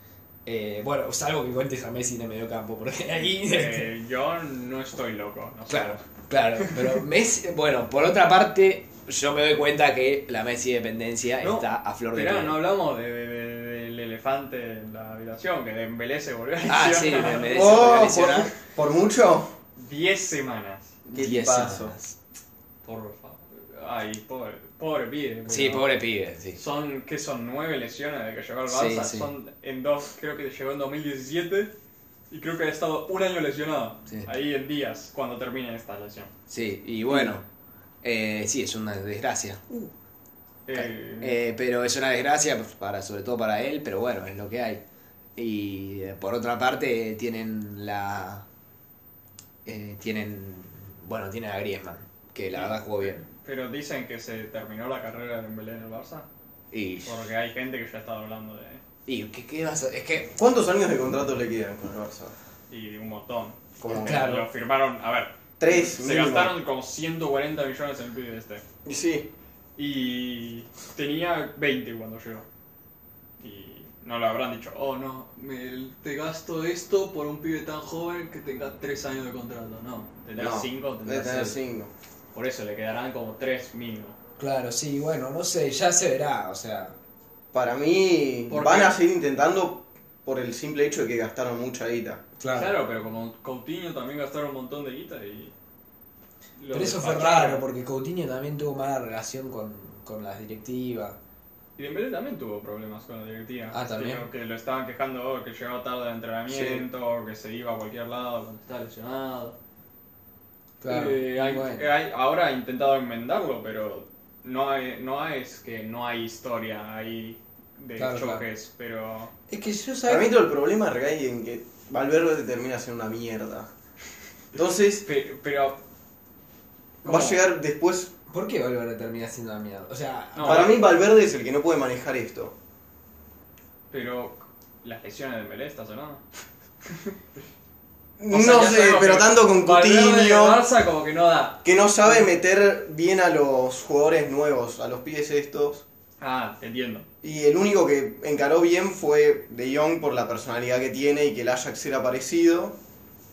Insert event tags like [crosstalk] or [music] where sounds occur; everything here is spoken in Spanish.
Eh, bueno, salvo que cuentes a Messi en el mediocampo, porque ahí. Eh, yo no estoy loco, no sé. [laughs] Claro, claro. Pero Messi. Bueno, por otra parte, yo me doy cuenta que la Messi dependencia No, está a flor de Esperá, piel. no hablamos de- de- de- del elefante en la habitación, que Dembélé se volvió a Ah, sí, lesionar. me merece Oh, lesionar. por, por mucho. 10 semanas. ¿Qué Diez tipazo. semanas. Por favor. Ay, pobre, pobre pibe. pero- Sí, pobre pibe, sí. Son, ¿qué son? Nueve lesiones de que llegó al Sí, Barça. sí. Son en dos, creo que llegó en 2017 y creo que ha estado un año lesionado. Sí. Ahí en días, cuando termine esta lesión. Sí, y bueno. eh, sí, es una desgracia. Eh, Eh, pero es una desgracia, pues, para, sobre todo para él, pero bueno, es lo que hay. Y eh, por otra parte, tienen la. eh, tienen. Bueno, tienen a Griezmann, que la verdad jugó bien. Pero dicen que se terminó la carrera de Dembélé en el Barça, Y. porque hay gente que ya ha estado hablando de... y ¿qué, qué vas a.? Es que. ¿Cuántos años de contrato le quedan con el Barça? y un montón. Como Claro. Lo firmaron, a ver, tres. se mínimo. gastaron como 140 millones en el pibe este. Y sí, Y tenía 20 cuando llegó. Y no lo habrán dicho, oh no, me- te gasto esto por un pibe tan joven que tenga 3 años de contrato. No, tendrá No, 5, debe tendrá tener 6. cinco. Por eso le quedarán como 3 mínimo. Claro, sí, bueno, no sé, ya se verá, o sea. Para mí, ¿Por van qué? a seguir intentando por el simple hecho de que gastaron mucha guita. Claro. pero como Coutinho también gastaron un montón de guita y... lo Pero eso fue despacharon. raro, porque Coutinho también tuvo mala relación con, con las directivas. Y Dembélé también tuvo problemas con la directiva. Ah, también. Que, que lo estaban quejando oh, que llegaba tarde al entrenamiento, o que se iba a cualquier lado cuando estaba lesionado. Claro. Eh, hay- bueno. eh, hay- ahora ha intentado enmendarlo, pero no, hay- no es que no hay historia ahí de Claro, choques, pero... Es que yo Para mí sabía. todo el problema recae en que Valverde termina siendo una mierda. Entonces, pe- pero... va a llegar después... ¿Por qué Valverde termina siendo una mierda? O sea, No, Para mí Valverde es el que no puede manejar esto. Pero las lesiones de Dembélé, ¿estás o no? No O sea, ya sé, sabemos pero que tanto con Valverde en el Coutinho, Barça como que no da. que no sabe meter bien a los jugadores nuevos, a los pies estos. Ah, te entiendo. Y el único que encaró bien fue De Jong por la personalidad que tiene y que el Ajax era parecido.